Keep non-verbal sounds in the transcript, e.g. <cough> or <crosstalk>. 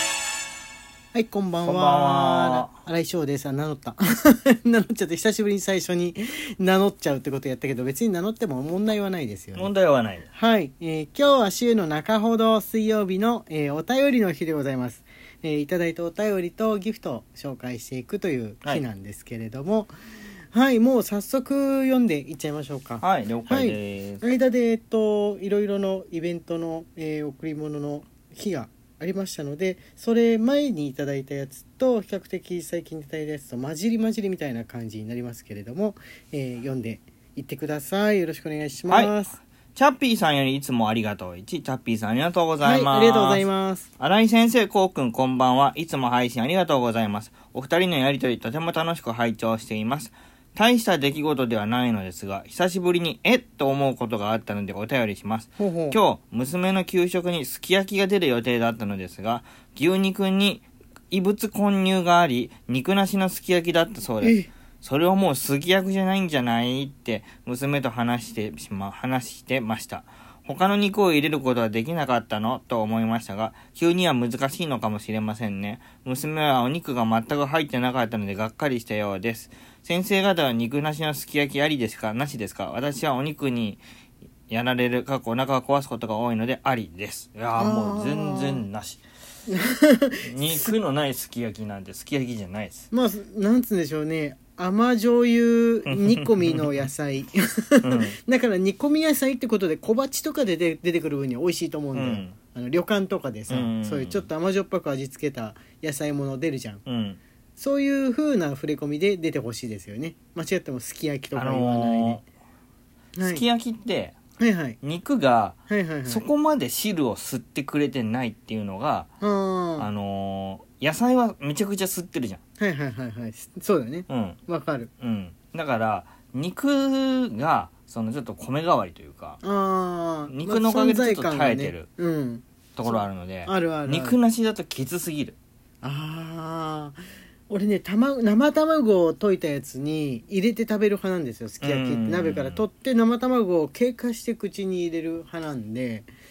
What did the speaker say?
はい、こんばんは。こんばんは荒井翔です。あ、名乗った。 <laughs> 名乗っちゃって、久しぶりに最初に名乗っちゃうってことやったけど、別に名乗っても問題はないですよね、問題はないはい、えー今日は週の中ほど水曜日の、えーお便りの日でございます、えーいただいたお便りとギフトを紹介していくというは日いなんですけれども、はい、もう早速読んでいっちゃいましょうか。はい了は解いです、間で、えっと、いろいろのイベントの、えー贈り物の日がありましたのでそれ前にいただいたやつと比較的最近いただいたやつと混じり混じりみたいな感じになりますけれども、えー読んでいってくださいよろしくお願いします、チャッピーさんよりいつもありがとう1チャッピーさんありがとうござはいい、ます、ありがとうございます。新井先生、こうくん、こんばんは。いつも配信ありがとうございます。お二人のやりとり、とても楽しく拝聴しています。大した出来事ではないのですが、久しぶりに、えっと思うことがあったのでお便りします。ほうほう今日、娘の給食にすき焼きが出る予定だったのですが、牛肉に異物混入があり、肉なしのすき焼きだったそうですえ。それはもうすき焼きじゃないんじゃないって娘と話してしま、話してました。他の肉を入れることはできなかったのと思いましたが、急には難しいのかもしれませんね。娘はお肉が全く入ってなかったのでがっかりしたようです。先生方は肉なしのすき焼きありですかなしですか私はお肉にやられる、過去お腹を壊すことが多いのでありです。いやあーーもう全然 <laughs> なし。肉のないすき焼きなんてすき焼きじゃないです。まあ、なんつうんでしょうね。甘醤油煮込みの野菜。うん <laughs> だから煮込み野菜ってことで小鉢とかでで出てくる分には美味しいと思うんだよ。うんあの旅館とかでさ、うんそういうちょっと甘じょっぱく味付けた野菜もの出るじゃん。うん。そういう風な触れ込みで出てほしいですよね。間違ってもすき焼きとあか言わないので。ー、すき焼きってはいはい肉がはいはいはいはい。そこまで汁を吸ってくれてないっていうのが、あーあのー、野菜はめちゃくちゃ吸ってるじゃん。はいはいはいはい。そうだね。うん。わかる。うん。だから、肉が、そのちょっと米代わりというか、ああ。肉のおかげでちょっと耐えてるまあ存在感がねうん。ところあるので、あるあるある肉なしだときつすぎる。ああ俺ね卵生卵を溶いたやつに入れて食べる派なんですよすき焼きってうん鍋から取って生卵を経過して口に入れる派なんで